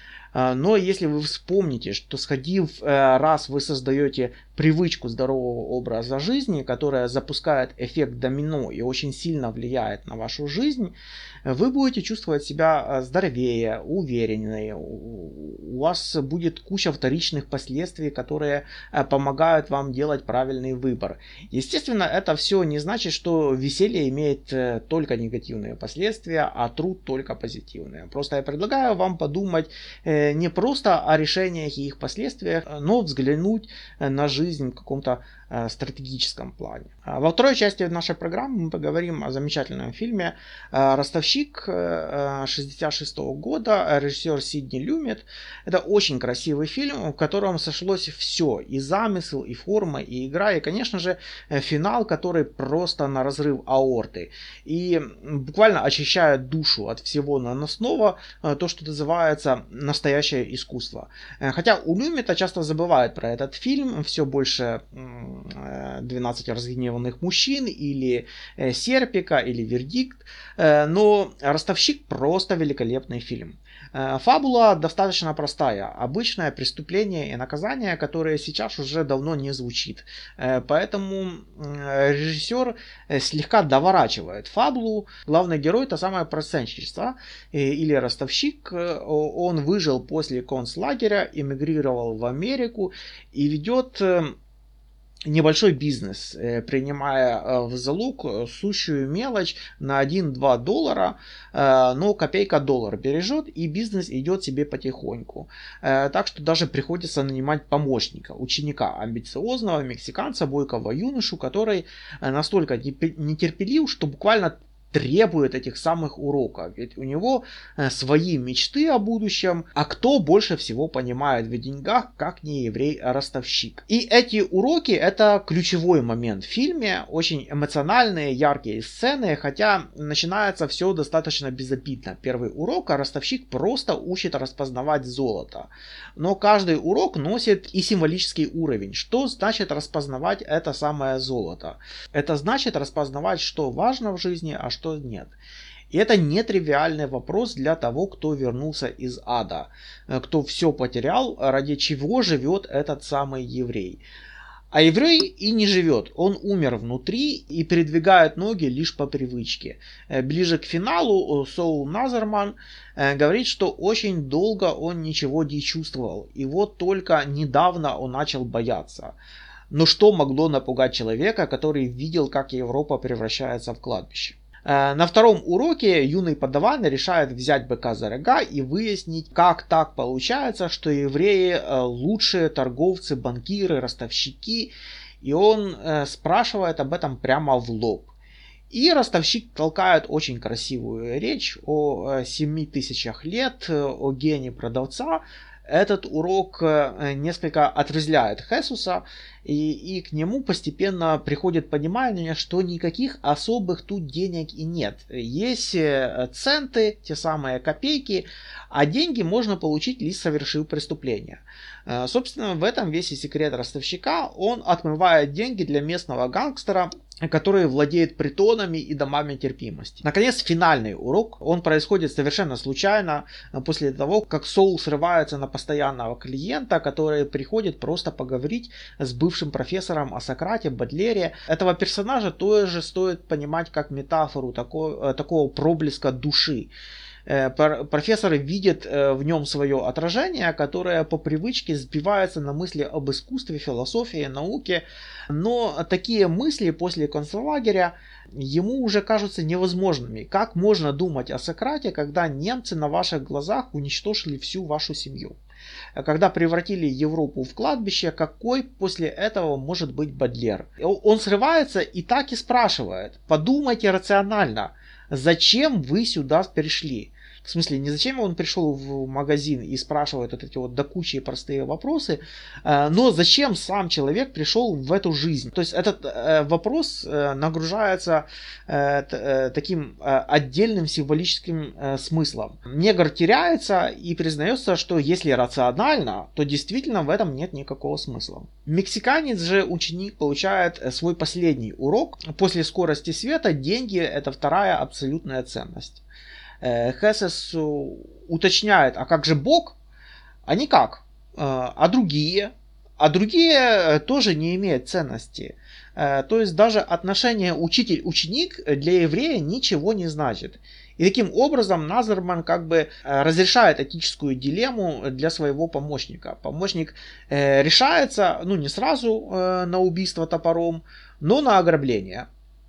Э, но если вы вспомните, что сходив э, раз вы создаете привычку здорового образа жизни, которая запускает эффект домино и очень сильно влияет на вашу жизнь, вы будете чувствовать себя э, здоровее, увереннее. У вас будет куча вторичных последствий, которые помогают вам делать правильный выбор. Естественно, это все не значит, что веселье имеет только негативные последствия, а труд только позитивные. Просто я предлагаю вам подумать не просто о решениях и их последствиях, но взглянуть на жизнь в каком-то стратегическом плане. А во второй части нашей программы мы поговорим о замечательном фильме э, «Ростовщик» 66 э, года, режиссер Сидни Люмет. Это очень красивый фильм, в котором сошлось все, и замысел, и форма, и игра, и, конечно же, финал, который просто на разрыв аорты. И буквально очищает душу от всего наносного, то, что называется настоящее искусство. Хотя у Люмета часто забывают про этот фильм, все больше 12 разгневанных мужчин, или э, Серпика, или Вердикт. Э, но Ростовщик просто великолепный фильм. Э, фабула достаточно простая. Обычное преступление и наказание, которое сейчас уже давно не звучит. Поэтому режиссер слегка доворачивает фабулу. Главный герой это самое процентчество или ростовщик. Он выжил после концлагеря, эмигрировал в Америку и ведет небольшой бизнес, э, принимая э, в залог э, сущую мелочь на 1-2 доллара, но копейка доллар бережет и бизнес идет себе потихоньку. Так что даже приходится нанимать помощника, ученика амбициозного мексиканца, бойкого юношу, который настолько нетерпелив, что буквально требует этих самых уроков. Ведь у него э, свои мечты о будущем, а кто больше всего понимает в деньгах, как не еврей-ростовщик. И эти уроки это ключевой момент в фильме, очень эмоциональные, яркие сцены, хотя начинается все достаточно безобидно. Первый урок, а ростовщик просто учит распознавать золото. Но каждый урок носит и символический уровень. Что значит распознавать это самое золото? Это значит распознавать, что важно в жизни, а что нет. И это нетривиальный вопрос для того, кто вернулся из ада, э, кто все потерял, ради чего живет этот самый еврей. А еврей и не живет, он умер внутри и передвигает ноги лишь по привычке. Э, ближе к финалу э, Соул Назерман говорит, что очень долго он ничего не чувствовал, и вот только недавно он начал бояться. Но что могло напугать человека, который видел, как Европа превращается в кладбище? Э, на втором уроке юный подаван решает взять быка за рога и выяснить, как так получается, что евреи э, лучшие торговцы, банкиры, ростовщики. И он э, спрашивает об этом прямо в лоб. И ростовщик толкает очень красивую речь о 7 тысячах лет, о гении продавца, этот урок э, несколько отрезвляет Хесуса, и, и к нему постепенно приходит понимание, что никаких особых тут денег и нет. Есть э, центы, те самые копейки, а деньги можно получить лишь совершив преступление. Э, собственно, в этом весь и секрет ростовщика. Он отмывает деньги для местного гангстера, который владеет притонами и домами терпимости. Наконец, финальный урок. Он происходит совершенно случайно э, после того, как Соул срывается на постоянного клиента, который приходит просто поговорить с бывшим профессором о Сократе, Бадлере. Этого персонажа тоже стоит понимать как метафору такого, э, такого проблеска души. Э, профессор видит э, в нем свое отражение, которое по привычке сбивается на мысли об искусстве, философии, науке, но такие мысли после концлагеря ему уже кажутся невозможными. Как можно думать о Сократе, когда немцы на ваших глазах уничтожили всю вашу семью? Когда превратили Европу в кладбище, какой после этого может быть Бадлер? Он срывается и так и спрашивает. Подумайте рационально, зачем вы сюда пришли? В смысле, не зачем он пришел в магазин и спрашивает вот эти вот докучие простые вопросы, э, но зачем сам человек пришел в эту жизнь. То есть этот э, вопрос э, нагружается таким отдельным символическим смыслом. Негр теряется и признается, что если рационально, то действительно в этом нет никакого смысла. Мексиканец же ученик получает свой последний урок. После скорости света деньги это вторая абсолютная ценность. Э, Хесес уточняет, а как же Бог? А никак. Э, а другие? А другие э, тоже не имеют ценности. То есть даже отношение учитель-ученик для еврея ничего не значит. И таким образом Назерман как бы разрешает этическую дилемму для своего помощника. Помощник решается, ну не сразу на убийство топором, но на ограбление.